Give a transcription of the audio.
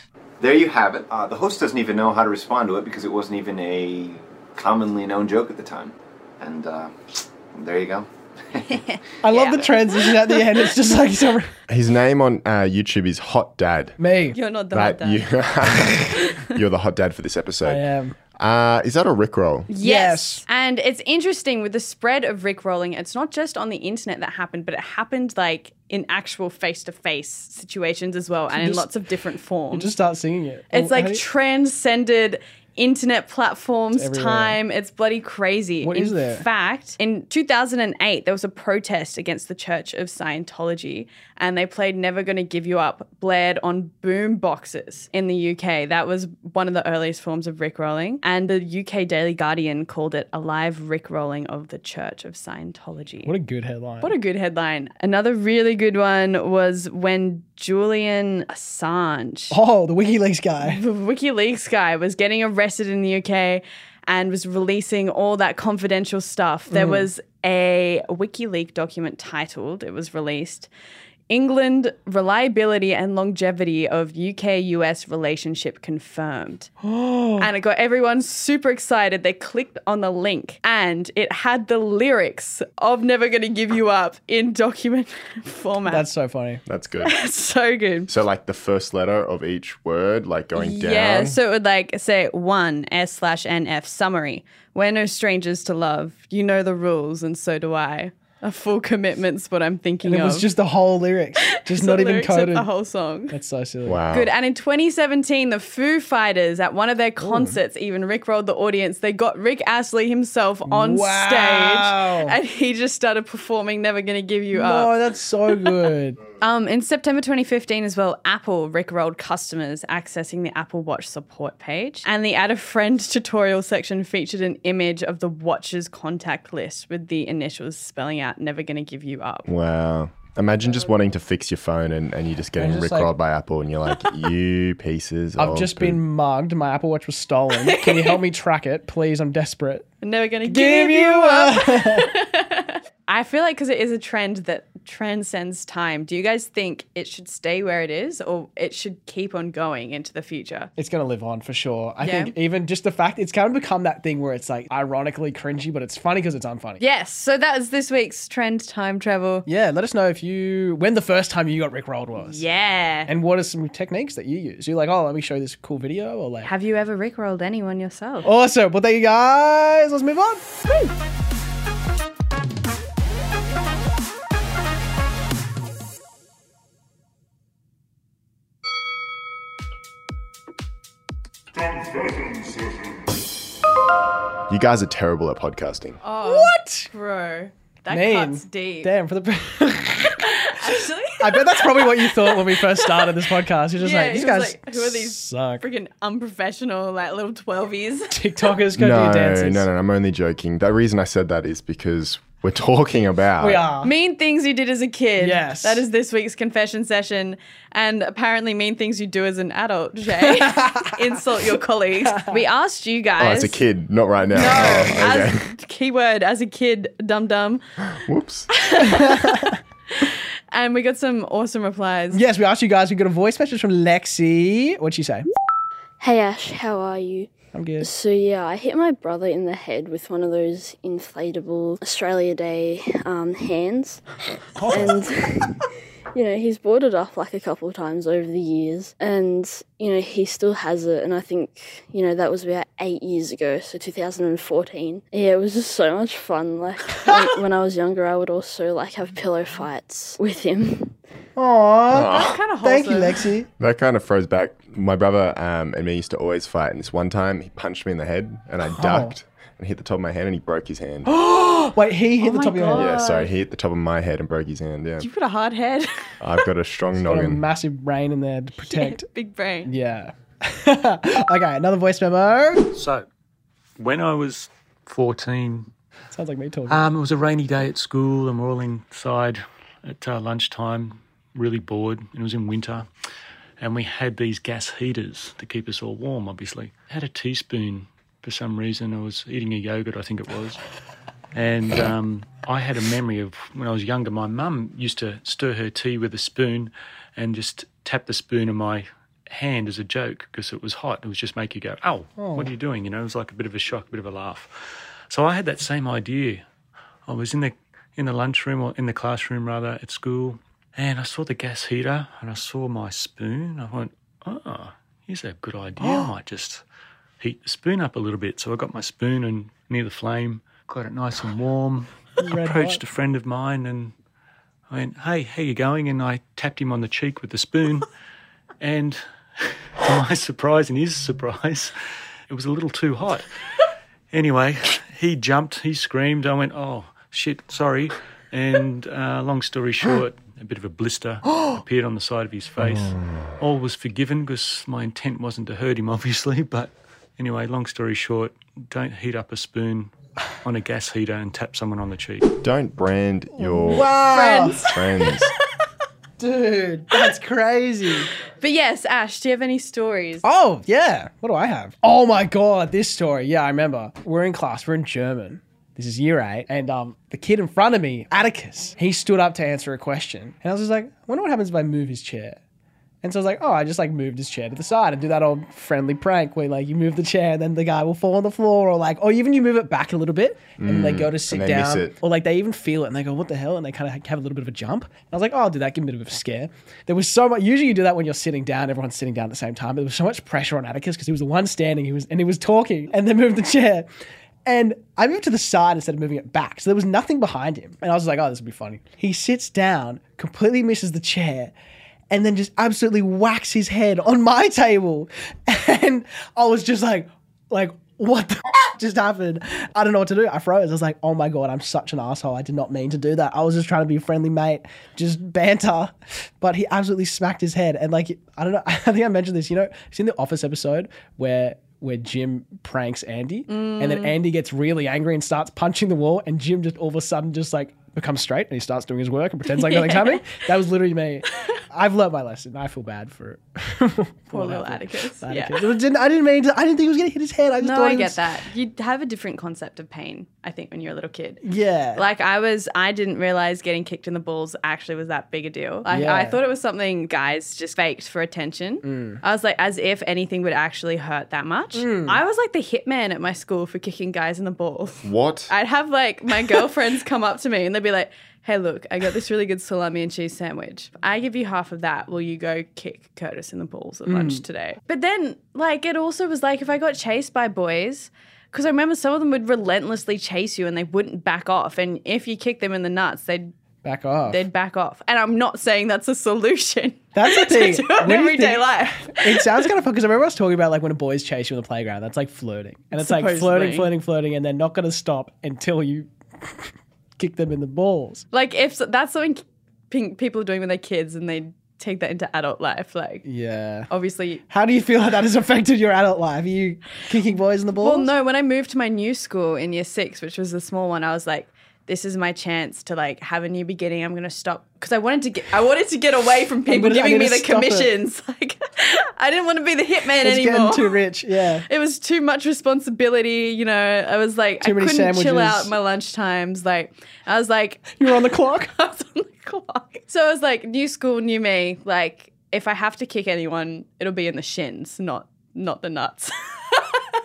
There you have it. Uh, the host doesn't even know how to respond to it because it wasn't even a commonly known joke at the time. And uh, there you go. I love the transition at the end. It's just like so His name on uh, YouTube is Hot Dad. me. You're not the That hot dad. you, you're the hot dad for this episode. I am. Uh, is that a Rickroll? Yes. And it's interesting with the spread of Rickrolling, it's not just on the internet that happened, but it happened like in actual face to face situations as well and in Just- lots of different You forms. just start singing it. it's Well, like hey, transcended internet platforms, everywhere. time. It's bloody crazy. What in is there? fact, in 2008, there was a protest against the Church of Scientology and they played Never Gonna Give You Up, blared on boom boxes in the UK. That was one of the earliest forms of rickrolling. And the UK Daily Guardian called it a live rickrolling of the Church of Scientology. what a good headline. What a good headline. Another really good one was when Julian Assange oh, the WikiLeaks guy. the WikiLeaks guy was getting arrested in the UK and was releasing all that confidential stuff. There was a WikiLeaks document titled, it was released. England reliability and longevity of UK US relationship confirmed. and it got everyone super excited. They clicked on the link and it had the lyrics of Never Gonna Give You Up in document format. That's so funny. That's good. so good. so like the first letter of each word, like going down. Yeah, so it would like say one S slash NF summary. We're no strangers to love. You know the rules, and so do I. A full commitment's what I'm thinking And it of. was just the whole lyrics, just The not even lyrics of coded. The whole song. That's so silly. wow. Good. And in 2017, the Foo Fighters at one of their concerts even rickrolled the audience. They got Rick Astley himself on Wow. stage, and he just started performing "Never Gonna Give You Up." No, that's so good. Um, in September 2015 as well, Apple rickrolled customers accessing the Apple Watch support page, and the add a friend tutorial section featured an image of the watch's contact list with the initials spelling out "Never gonna give you up." Wow. Imagine just wanting to fix your phone and, and you're just getting just rickrolled like- by Apple and you're like, you pieces. I've of just poo." been mugged. My Apple Watch was stolen. Can you help me track it, please? I'm desperate. Never gonna give, Give you you up. a. I feel like because it is a trend that transcends time. Do you guys think it should stay where it is, or it should keep on going into the future? It's gonna live on for sure. I Yeah. think even just the fact it's kind of become that thing where it's like ironically cringy, but it's funny because it's unfunny. Yes. So that was this week's trend time travel. Yeah, let us know if you when the first time you got rickrolled was. Yeah. And what are some techniques that you use? You're like, oh, let me show you this cool video or like. Have you ever rickrolled anyone yourself? Awesome. Well, thank you guys. Let's move on. Woo. You guys are terrible at podcasting. What? Bro, that Man. cuts deep. Damn. For the. Actually, I bet that's probably what you thought when we first started this podcast. You're just Yeah, like, these he was guys like, who are these suck. freaking unprofessional, like little twelveies. TikTokers go do No, your no, dances. no, no. I'm only joking. The reason I said that is because we're talking about. We are. mean things you did as a kid. Yes. that is this week's confession session, and apparently mean things you do as an adult. Jay, insult your colleagues. We asked you Oh, guys. as a kid, not right now. Oh, okay. as, keyword as a kid, dum dum, Whoops. and we got some awesome replies. Yes, we asked you guys. We got a voice message from Lexi. What'd she say? Hey Ash, how are you? I'm good. So, yeah, I hit my brother in the head with one of those inflatable Australia Day um, hands. And, you know, he's bought it up like a couple of times over the years. And, you know, he still has it. And I think, you know, that was about eight years ago, so 2014. Yeah, it was just so much fun. Like, when, when I was younger, I would also, like, have pillow fights with him. Aww. kind of Thank you, Lexi. That kind of froze back. My brother um, and me used to always fight, and this one time he punched me in the head, and I ducked and hit the top of my hand, and he broke his hand. Wait, he hit the Oh my top of your head. yeah, sorry, he hit the top of my head and broke his hand. Yeah, You've got a hard head, I've got a strong Got a noggin. massive brain in there to protect. big brain. Yeah. okay, another voice memo. So, when I was 14, Sounds like me talking. um, it was a rainy day at school, and we're all inside at uh, lunchtime, really bored. And it was in winter, and we had these gas heaters to keep us all warm. Obviously, I had a teaspoon for some reason. I was eating a yogurt, I think it was, and um, I had a memory of when I was younger. My mum used to stir her tea with a spoon, and just tap the spoon in my hand as a joke because it was hot. It was just make you go, "Oh, what are you doing?" You know, it was like a bit of a shock, a bit of a laugh. So I had that same idea I was in the in the lunchroom or in the classroom rather at school, and I saw the gas heater and I saw my spoon. I went, oh, here's a good idea. I might just heat the spoon up a little bit. So I got my spoon and near the flame, got it nice and warm. approached a friend of mine and I went, hey, how you going? And I tapped him on the cheek with the spoon, and to my surprise and his surprise, it was a little too hot. Anyway, he jumped, he screamed. I went, oh, shit, sorry. And uh, long story short, a bit of a blister appeared on the side of his face. All was forgiven because my intent wasn't to hurt him, obviously. But anyway, long story short, don't heat up a spoon on a gas heater and tap someone on the cheek. Don't brand your Friends. friends. Ah, Dude, that's crazy. But yes, Ash, do you have any stories? Oh, yeah. What do I have? Oh my god, this story. Yeah, I remember. We're in class, we're in German. This is year eight, and um, the kid in front of me, Atticus, he stood up to answer a question. And I was just like, I wonder what happens if I move his chair. And so I was like, oh, I just like moved his chair to the side and do that old friendly prank where like you move the chair and then the guy will fall on the floor or like, or even you move it back a little bit and they go to sit Mm, they miss down it. or like they even feel it and they go, what the hell? And they kind of have a little bit of a jump. And I was like, oh, I'll do that, give him a bit of a scare. There was so much, usually you do that when you're sitting down, everyone's sitting down at the same time, but there was so much pressure on Atticus because he was the one standing he was, and he was talking and then moved the chair. And I moved to the side instead of moving it back. So there was nothing behind him. And I was like, oh, this would be funny. He sits down, completely misses the chair, and then just absolutely whacks his head on my table. And I was just like, like, what the just happened? I don't know what to do. I froze. I was like, oh my God, I'm such an asshole. I did not mean to do that. I was just trying to be a friendly mate, just banter. But he absolutely smacked his head. And like, I don't know. I think I mentioned this, you know, it's in the office episode where where Jim pranks Andy, and then Andy gets really angry and starts punching the wall, and Jim just all of a sudden just like becomes straight and he starts doing his work and pretends like nothing's happening. That was literally me. I've learned my lesson. I feel bad for it. Poor little Atticus. I Yeah. didn't, I didn't mean to. I didn't think he was gonna hit his head. I just No, thought I he get was- that. You have a different concept of pain, I think, when you're a little kid. Yeah, Like I was, I didn't realize getting kicked in the balls actually was that big a deal. Like Yeah. Mm. I thought it was something guys just faked for attention. I was like, as if anything would actually hurt that much. I was like the hitman at my school for kicking guys in the balls. What? I'd have like my girlfriends come up to me and they'd be like, "Hey, look, I got this really good salami and cheese sandwich. I give you half of that. Will you go kick Curtis in the balls at lunch Mm. today?" But then, like, it also was like if I got chased by boys. Because I remember some of them would relentlessly chase you and they wouldn't back off. And if you kicked them in the nuts, they'd back off. they'd back off. And I'm not saying that's a solution That's to the thing. do When in you everyday think- life. It sounds kind of fun because I remember I was talking about like when a boy's chase you on the playground. That's like flirting, and it's like flirting, Supposedly. flirting, flirting, and they're not gonna stop until you kick them in the balls. Like if so- that's something pink people are doing with their kids and they take that into adult life, like Yeah. obviously How do you feel that has affected your adult life? Are you kicking boys in the balls? Well, no, when I moved to my new school in year six, which was the small one, I was like, this is my chance to like have a new beginning. I'm gonna stop because I wanted to get I wanted to get away from people gonna- I giving need me to the stop it. commissions. Like I didn't want to be the hitman it's anymore. getting too rich. Yeah. It was too much responsibility, you know. I was like, Too I many couldn't chill sandwiches. out my lunch times. Like, I was like, You're on the clock. I was on the clock. So I was like, new school, new me. Like, if I have to kick anyone, it'll be in the shins, not not the nuts.